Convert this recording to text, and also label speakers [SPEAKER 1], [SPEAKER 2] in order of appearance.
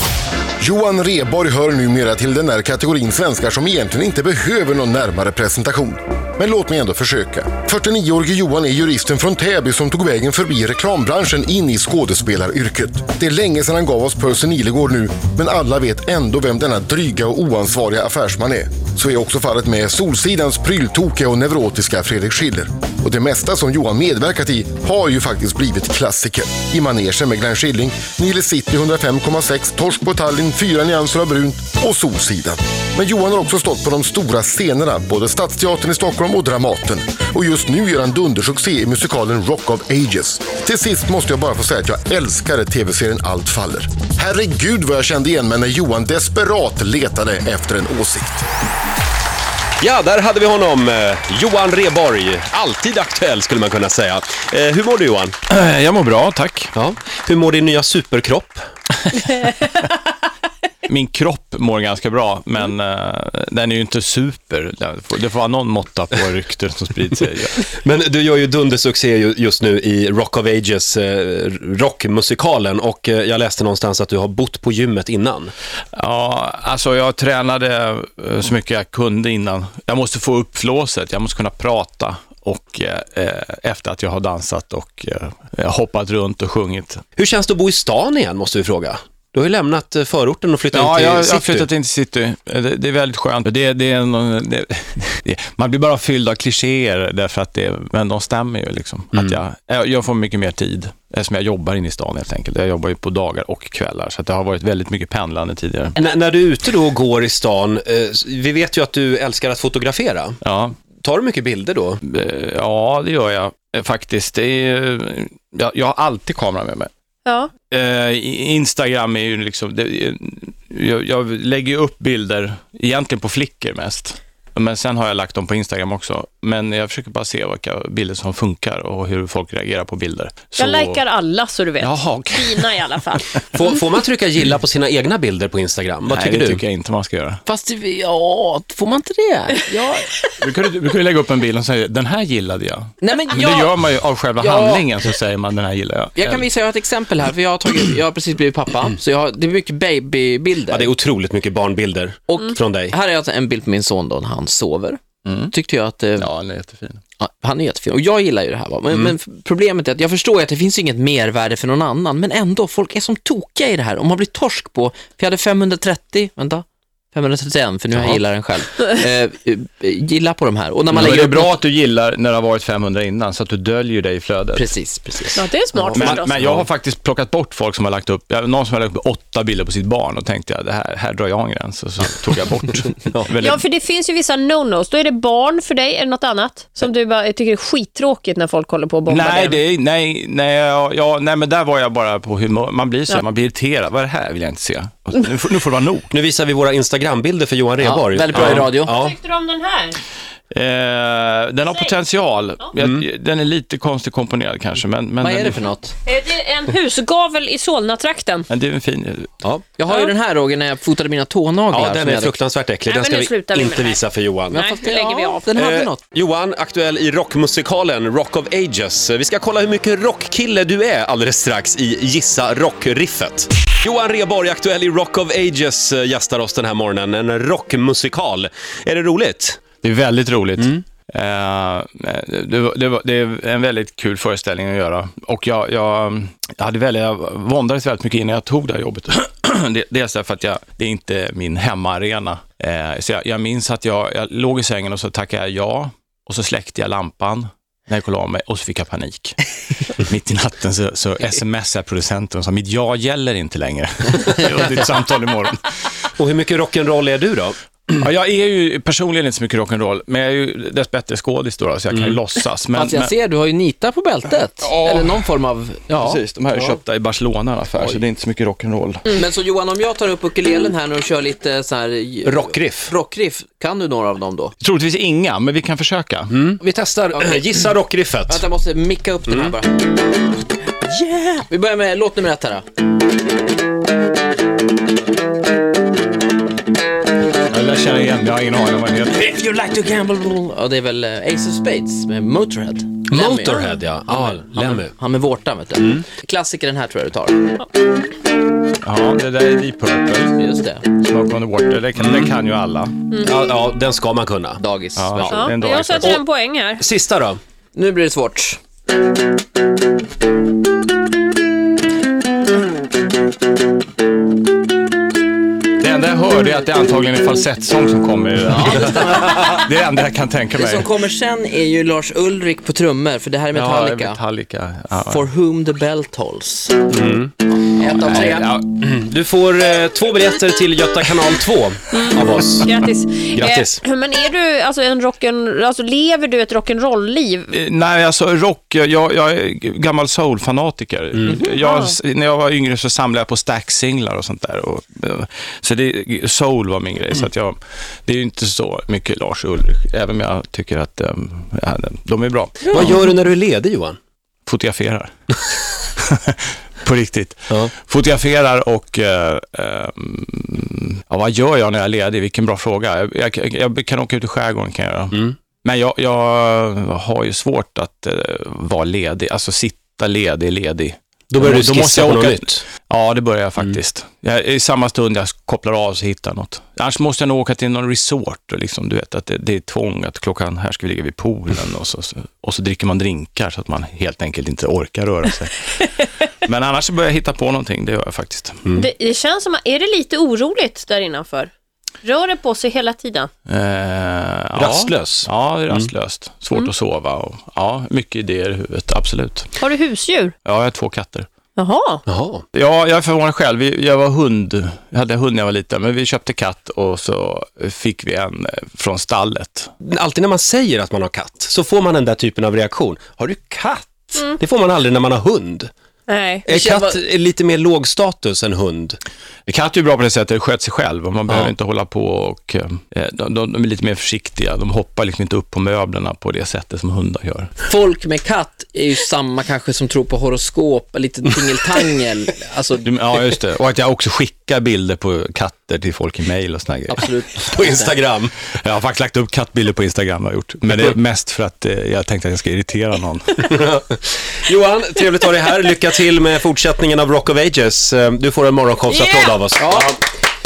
[SPEAKER 1] Johan Rheborg hör numera till den där kategorin svenskar som egentligen inte behöver någon närmare presentation. Men låt mig ändå försöka. 49-årige Johan är juristen från Täby som tog vägen förbi reklambranschen in i skådespelaryrket. Det är länge sedan han gav oss Percy Nilegård nu, men alla vet ändå vem denna dryga och oansvariga affärsman är. Så är också fallet med Solsidans pryltokiga och neurotiska Fredrik Schiller. Och det mesta som Johan medverkat i har ju faktiskt blivit klassiker. I manegen med Glenn Schilling, Nile City 105,6, Torsk på Tallinn, Fyra nyanser av brunt och Solsidan. Men Johan har också stått på de stora scenerna, både Stadsteatern i Stockholm och Dramaten. Och just nu gör han dundersuccé i musikalen Rock of Ages. Till sist måste jag bara få säga att jag älskade tv-serien Allt faller. Herregud vad jag kände igen mig när Johan desperat letade efter en åsikt.
[SPEAKER 2] Ja, där hade vi honom. eh, Johan Rheborg. Alltid aktuell skulle man kunna säga. Eh, hur mår du Johan?
[SPEAKER 3] Eh, Jag mår bra, tack.
[SPEAKER 2] Ja. Hur mår din nya superkropp?
[SPEAKER 3] Min kropp mår ganska bra, men eh, den är ju inte super. Det får, det får vara någon måtta på rykten som sprids. sig.
[SPEAKER 2] Men du gör ju dundersuccé ju- just nu i Rock of Ages, eh, rockmusikalen. Och eh, jag läste någonstans att du har bott på gymmet innan.
[SPEAKER 3] Ja, alltså jag tränade eh, så mycket jag kunde innan. Jag måste få upp flåset, jag måste kunna prata och eh, eh, efter att jag har dansat och eh, hoppat runt och sjungit.
[SPEAKER 2] Hur känns det att bo i stan igen, måste vi fråga? Du har ju lämnat eh, förorten och flyttat
[SPEAKER 3] Ja,
[SPEAKER 2] in till
[SPEAKER 3] jag, jag har
[SPEAKER 2] city.
[SPEAKER 3] flyttat in till city. Det, det är väldigt skönt. Det, det är en, det, det, man blir bara fylld av klichéer, därför att det, men de stämmer ju. Liksom. Att jag, jag- jag får mycket mer tid, eftersom jag jobbar inne i stan helt enkelt. Jag jobbar ju på dagar och kvällar, så att det har varit väldigt mycket pendlande tidigare.
[SPEAKER 2] N- när du är ute då och går i stan, eh, s- vi vet ju att du älskar att fotografera.
[SPEAKER 3] Ja,
[SPEAKER 2] Tar du mycket bilder då?
[SPEAKER 3] eh, ja det gör jag eh, faktiskt. Det är, eh, jag, jag har alltid kamera med mig.
[SPEAKER 4] ja.
[SPEAKER 3] Eh, i- Instagram är ju liksom, det, jag, jag lägger ju upp bilder, egentligen på flickor mest. Men sen har jag lagt dem på Instagram också. Men jag försöker bara se vilka bilder som funkar och hur folk reagerar på bilder. Så-
[SPEAKER 4] Jag likar alla så du vet.
[SPEAKER 3] Jaha, okej.
[SPEAKER 4] Dina i alla fall.
[SPEAKER 2] Får, får man trycka gilla på sina egna bilder på Instagram? Vad
[SPEAKER 3] Nej,
[SPEAKER 2] tycker
[SPEAKER 3] det
[SPEAKER 2] du?
[SPEAKER 3] tycker jag inte man ska göra.
[SPEAKER 5] Fast det- ja, får man inte det? Ja.
[SPEAKER 3] Brukar du, brukar du lägga upp en bild och säga den här gillade jag?
[SPEAKER 5] Nej, men
[SPEAKER 3] Men
[SPEAKER 5] jag,
[SPEAKER 3] det gör man ju av själva
[SPEAKER 5] Ja.
[SPEAKER 3] handlingen, så säger man den här gillar jag.
[SPEAKER 5] jag kan visa, jag har ett exempel här, för jag har, tagit, jag har precis blivit pappa,
[SPEAKER 3] Mm.
[SPEAKER 5] så jag har, det är mycket babybilder.
[SPEAKER 2] Ja, det är otroligt mycket barnbilder från dig.
[SPEAKER 5] Här är alltså en bild på min son då när han sover. Tyckte jag att eh,
[SPEAKER 3] Mm. Ja, Mm. den är jättefin.
[SPEAKER 5] ja, han är jättefin och jag gillar ju det här. Va? Men, men problemet är att jag förstår ju att det finns ju inget mervärde för någon annan, men ändå, folk är som tokiga i det här. Om man blir torsk på, för jag hade 530, vänta, 531, för nu har jag gillar den själv. Eh, eh, gilla på de här. Och när
[SPEAKER 3] Men
[SPEAKER 5] man
[SPEAKER 3] det
[SPEAKER 5] lägger
[SPEAKER 3] är
[SPEAKER 5] upp
[SPEAKER 3] bra att du gillar när det har varit 500 innan, så att du döljer dig i flödet.
[SPEAKER 5] Precis, precis.
[SPEAKER 4] Ja, det är smart
[SPEAKER 3] Men,
[SPEAKER 4] förstås.
[SPEAKER 3] men jag har faktiskt plockat bort folk som har lagt upp, jag- någon som har lagt upp åtta bilder på sitt barn och tänkte jag, det här, här drar jag en gräns och så tog jag bort. Väldigt-
[SPEAKER 4] Ja, för det finns ju vissa no-nos. Då är det barn för dig, eller något annat som du bara tycker är skittråkigt när folk håller på och bombar
[SPEAKER 3] nej,
[SPEAKER 4] den.
[SPEAKER 3] det är, nej, nej, ja, ja, nej, men där var jag bara på humör. Man blir så,
[SPEAKER 4] Ja.
[SPEAKER 3] man blir irriterad. Vad är det här vill jag inte se. Och Nu får, nu får det vara nog.
[SPEAKER 2] Nu visar vi våra Instagram-bilder för Johan
[SPEAKER 5] Ja,
[SPEAKER 2] Rheborg.
[SPEAKER 5] väldigt bra i radio.
[SPEAKER 2] Ja.
[SPEAKER 4] tyckte du om den här?
[SPEAKER 3] Eh, den har potential. Jag,
[SPEAKER 4] Mm.
[SPEAKER 3] Den är lite konstigt komponerad kanske, men, men
[SPEAKER 5] Vad är
[SPEAKER 3] den,
[SPEAKER 5] det för något?
[SPEAKER 4] Är det en husgavel i Solnatrakten?
[SPEAKER 3] Men det är en fin...
[SPEAKER 2] Ja.
[SPEAKER 5] Jag har ju
[SPEAKER 4] Ja.
[SPEAKER 5] den här Roger när jag fotade mina tånaglar.
[SPEAKER 2] Ja,
[SPEAKER 5] som
[SPEAKER 2] den
[SPEAKER 5] jag
[SPEAKER 2] är
[SPEAKER 5] hade-
[SPEAKER 2] fruktansvärt äcklig.
[SPEAKER 4] Nej,
[SPEAKER 2] Den
[SPEAKER 4] men
[SPEAKER 2] ska
[SPEAKER 4] nu
[SPEAKER 2] vi
[SPEAKER 4] slutar vi med
[SPEAKER 2] inte
[SPEAKER 4] det här.
[SPEAKER 2] visa för Johan.
[SPEAKER 5] Men
[SPEAKER 4] Nej,
[SPEAKER 5] fast-
[SPEAKER 4] nu lägger vi
[SPEAKER 5] ja,
[SPEAKER 4] av.
[SPEAKER 5] Den hade
[SPEAKER 2] Eh,
[SPEAKER 5] något.
[SPEAKER 2] Johan, aktuell i rockmusikalen Rock of Ages. Vi ska kolla hur mycket rockkille du är alldeles strax i Gissa rockriffet. Johan Rheborg, aktuell i Rock of Ages, eh, gästar oss den här morgonen. En rockmusikal. Är det roligt?
[SPEAKER 3] Det är väldigt roligt. Eh, det, var- det, var- det är en väldigt kul föreställning att göra. Och jag, jag, mm, jag, hade väldigt, jag våndades väldigt mycket innan jag tog det här jobbet. Det- Dels därför att jag, det är inte min hemmaarena. Eh, så jag, jag minns att jag, jag låg i sängen och så tackade jag ja och så släckte jag lampan när jag kollade av mig och så fick jag panik. Mitt i natten så, så smsade jag producenten och sa mitt ja gäller inte längre. Det var ditt samtal imorgon.
[SPEAKER 2] Och hur mycket rock'n'roll är du då?
[SPEAKER 3] Ja, jag är ju personligen inte så mycket rock'n'roll, men jag är ju dessbättre skådis då, så Mm. jag kan ju låtsas. Men,
[SPEAKER 5] Alltså jag
[SPEAKER 3] men,
[SPEAKER 5] ser, du har ju nita på bältet.
[SPEAKER 3] Ja.
[SPEAKER 5] Eller någon form av... Ja. Mm.
[SPEAKER 3] Precis, de här är köpta i Barcelona i affär, så det är inte så mycket rock'n'roll.
[SPEAKER 5] Men så Johan, om jag tar upp ukulelen här nu och kör lite så här...
[SPEAKER 2] Rockriff.
[SPEAKER 5] Rockriff, kan du några av dem då?
[SPEAKER 3] Troligtvis inga, men vi kan försöka.
[SPEAKER 2] Vi testar Eh, Gissa rockriffet.
[SPEAKER 5] Mm. Vänta, jag måste micka upp den här bara. Yeah! Vi börjar med låt nummer ett här då.
[SPEAKER 3] Jag lär känna igen, jag har ingen aning om vad den heter.
[SPEAKER 5] If you like to gamble... Ja, det är väl eh, Ace of Spades med Motörhead. Lemmy.
[SPEAKER 2] Motorhead, ja. Ja,
[SPEAKER 5] Han
[SPEAKER 2] Lemmy.
[SPEAKER 5] med, han med vårtan, vet du. Klassiker den här tror jag du tar.
[SPEAKER 3] Ja, det där är Deep Purple.
[SPEAKER 5] Just det.
[SPEAKER 3] Smoke on the Water, det kan, det kan ju alla.
[SPEAKER 5] Mm.
[SPEAKER 2] Ja, ja, den ska man kunna.
[SPEAKER 5] Dagis.
[SPEAKER 3] Ja, det
[SPEAKER 5] Ja.
[SPEAKER 3] är
[SPEAKER 4] Ja,
[SPEAKER 3] en dålig
[SPEAKER 4] jag sätter
[SPEAKER 3] fest.
[SPEAKER 4] en poäng här.
[SPEAKER 2] Sista då.
[SPEAKER 5] Nu blir det svårt.
[SPEAKER 3] Det enda jag hörde är att det antagligen är falsettsång som kommer i det här. Det är det enda jag kan tänka
[SPEAKER 5] Det som
[SPEAKER 3] mig.
[SPEAKER 5] kommer sen är ju Lars Ulrik på trummor, för det här är Metallica.
[SPEAKER 3] Ja, Metallica. Ja. Mm.
[SPEAKER 5] For whom the bell tolls. Ett av tre.
[SPEAKER 3] Ja,
[SPEAKER 2] Du får eh, två biljetter till Göta kanal 2
[SPEAKER 5] Mm.
[SPEAKER 2] av oss.
[SPEAKER 4] Grattis.
[SPEAKER 2] Grattis.
[SPEAKER 4] Eh, men är du alltså en rock'n'roll, alltså lever du ett rock'n'roll-liv?
[SPEAKER 3] Eh, Nej, alltså rock, jag, jag är g- gammal soulfanatiker. Jag, s- när jag var yngre så samlade jag på Stax-singlar och sånt där. Och, eh, så det, soul var min grej, så att jag, det är ju inte så mycket Lars Ulrich, även om jag tycker att eh, ja, de är bra.
[SPEAKER 2] Vad gör du när du är ledig, Johan?
[SPEAKER 3] Fotograferar. på riktigt.
[SPEAKER 2] Ja.
[SPEAKER 3] Fotograferar och... Eh, eh, ja, vad gör jag när jag är ledig? Vilken bra fråga. Jag, jag, jag kan åka ut i skärgården, kan jag göra. Men jag, jag har ju svårt att eh, vara ledig, alltså sitta ledig, ledig.
[SPEAKER 2] Då börjar du
[SPEAKER 3] Då måste
[SPEAKER 2] skissa
[SPEAKER 3] jag
[SPEAKER 2] på något
[SPEAKER 3] åka-
[SPEAKER 2] nytt.
[SPEAKER 3] Ja, det börjar jag faktiskt. Jag, I samma stund jag kopplar av så hittar jag något. Annars måste jag nog åka till någon resort, och liksom, du vet, att det, det är tvång att klockan, här ska vi ligga vid poolen och så, så, och så dricker man drinkar så att man helt enkelt inte orkar röra sig. Men annars så börjar jag hitta på någonting, det gör jag faktiskt.
[SPEAKER 4] Det, det känns som, att- är det lite oroligt där innanför? Rör det på sig hela tiden?
[SPEAKER 3] Eh, ja.
[SPEAKER 2] Rastlös.
[SPEAKER 3] Ja, det är rastlöst. Svårt att sova och ja, mycket idéer i huvudet, absolut.
[SPEAKER 4] Har du husdjur?
[SPEAKER 3] Ja, jag har två katter.
[SPEAKER 4] Jaha.
[SPEAKER 2] Jaha.
[SPEAKER 3] Ja, jag är förvånad själv. Vi- Jag var hund, jag hade hund när jag var liten, men vi köpte katt och så fick vi en eh, från stallet.
[SPEAKER 2] Alltid när man säger att man har katt så får man den där typen av reaktion. Har du katt? Det får man aldrig när man har hund.
[SPEAKER 4] Nej.
[SPEAKER 2] Är
[SPEAKER 5] Mm. känner-
[SPEAKER 2] katt är lite mer låg status än hund?
[SPEAKER 3] Katt är ju bra på det sättet, det sköter sig själv och man behöver inte hålla på och eh, de, de, de är lite mer försiktiga. De hoppar liksom inte upp på möblerna på det sättet som hundar gör.
[SPEAKER 5] Folk med katt är ju samma kanske som tror på horoskop, lite tingeltangel. alltså,
[SPEAKER 3] Du- Ja, just det. Och att jag också skickar bilder på katter till folk i mail och såna grejer.
[SPEAKER 5] absolut.
[SPEAKER 2] På Instagram?
[SPEAKER 3] Jag har faktiskt lagt upp kattbilder på Instagram, har jag gjort. Men det är mest för att eh, jag tänkte att jag ska irritera någon.
[SPEAKER 2] Johan, trevligt att ha dig här. Lycka till med fortsättningen av Rock of Ages. Eh, Du får en morgonshowsapplåd
[SPEAKER 4] Yeah!
[SPEAKER 2] av oss.
[SPEAKER 5] Ja.